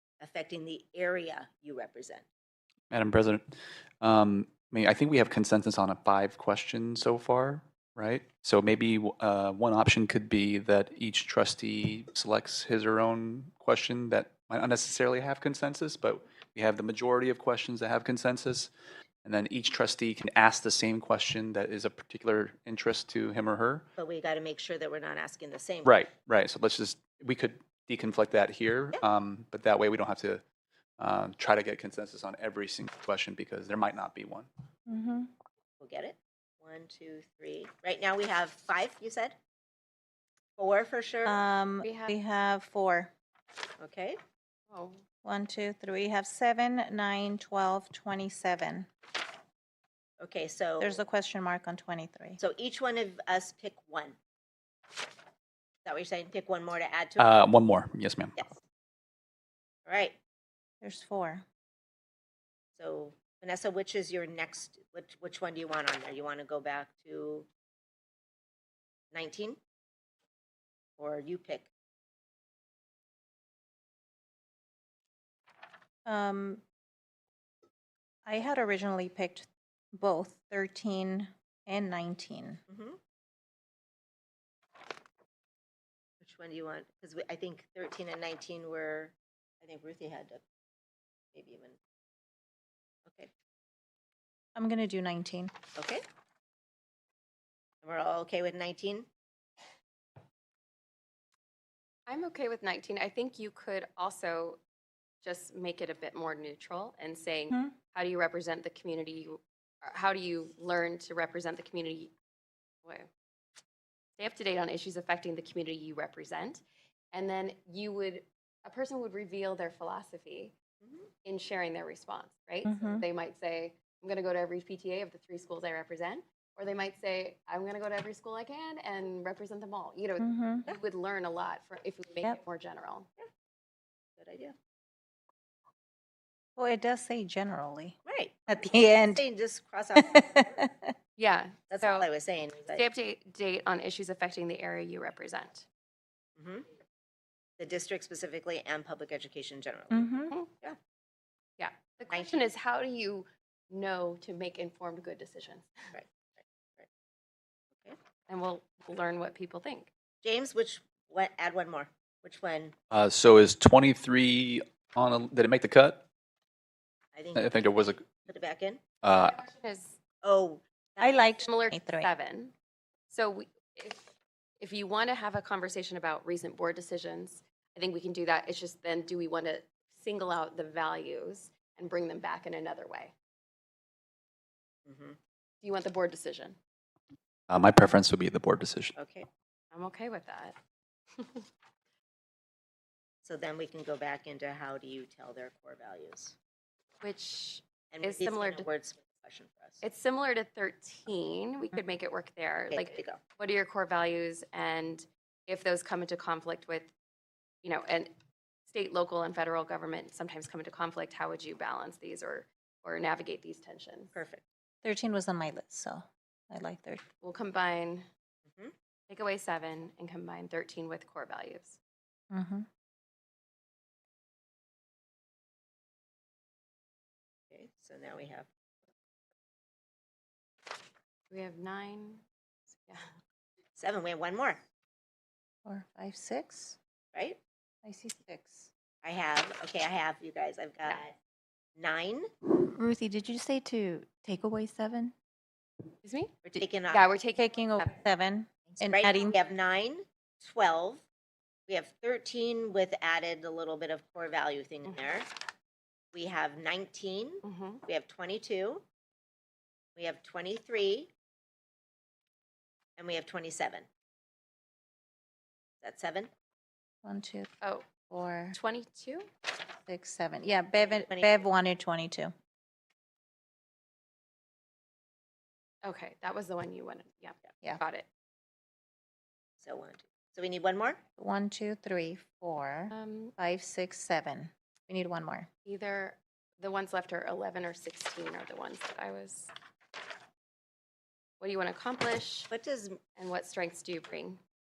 affecting the area you represent. Madam President, um, I mean, I think we have consensus on a five question so far, right? So maybe w- uh, one option could be that each trustee selects his or own question that might not necessarily have consensus, but we have the majority of questions that have consensus. And then each trustee can ask the same question that is of particular interest to him or her. But we got to make sure that we're not asking the same. Right, right. So let's just, we could deconflict that here, um, but that way we don't have to uh, try to get consensus on every single question because there might not be one. Mm-hmm. We'll get it. One, two, three. Right now, we have five, you said? Four for sure. Um, We have- we have four. Okay. Oh, One, two, three. We have seven, nine, twelve, twenty-seven. Okay, so. There's a question mark on twenty-three. So each one of us pick one. Is that what you're saying? Pick one more to add to it? Uh, one more, yes, ma'am. Yes. All right. There's four. So Vanessa, which is your next, which, which one do you want on there? You want to go back to 19? Or you pick? Um, I had originally picked both thirteen and nineteen. Mhm. Which one do you want? Because I think 13 and 19 were, I think Ruthie had to, maybe even. Okay, I'm gonna do nineteen. okay. And We're all okay with 19? I'm okay with 19. I think you could also just make it a bit more neutral and saying, Hmm. how do you represent the community? you- or How do you learn to represent the community? Wait. Stay up to date on issues affecting the community you represent. And then you would, a person would reveal their philosophy Mhm. in sharing their response, right? So Mhm. they might say, I'm going to go to every PTA of the three schools I represent. Or they might say, I'm going to go to every school I can and represent them all. You know, Mm-hmm. we would learn a lot for, if we make Yep. it more general. Good idea. Well, Oh, it does say generally Right. at the end. Saying just cross out. Yeah. That's So- all I was saying. is that- Stay up to date on issues affecting the area you represent. Mm-hmm. Mhm. The district specifically and public education generally. Mm-hmm. Mhm. The question is, how do you know to make informed, good decisions? Right, right, right. Okay. And we'll learn what people think. James, which, what, add one more. Which one? Uh, so is 23 on, a, did it make the cut? I think. I think there was a, Put it back in? uh, The question is Oh. I liked similar to 23. seven. So we, if, if you want to have a conversation about recent board decisions, I think we can do that. It's just then, do we want to single out the values and bring them back in another way? Mhm. Do you want the board decision? uh, my preference would be the board decision. Okay, I'm okay with that. so then we can go back into how do you tell their core values? Which And It's Ruthie's similar gonna to- Wordsmith the question for us. It's similar to 13. We could make it work there. Mm-hmm. Okay, there you Like, go. what are your core values? And if those come into conflict with, you know, and state, local, and federal government sometimes come into conflict, how would you balance these or, or navigate these tensions? Perfect. Thirteen was on my list, so I like thirteen. We'll combine, Mhm. take away seven and combine 13 with core values. Mm-hmm. Okay, so now we have, We have nine. Yeah. seven, we have one more, Four, five, six. right? I see six. I have, okay, I have, you guys, I've got nine. Ruthie, did you say to take away seven? Excuse me? We're taking off. Yeah, we're taking. Taking over seven and Right now, adding we have nine, 12. We have 13 with added a little bit of core value thing in Mhm. there. Mm-hmm. We have 19, Mhm. we have 22, we have 23, and we have 27. Is that seven? one, two, Oh, four, 22? six, seven. Yeah, Bev, 22. Bev wanted twenty-two. Okay, that was the one you wanted. Yeah. Yeah. Got it. So one, two. So we need one more? One, two, three, four, Um, five, six, seven. We need one more. either the ones left are 11 or 16 are the ones that I was. What do you want to accomplish What does, and what strengths do you bring?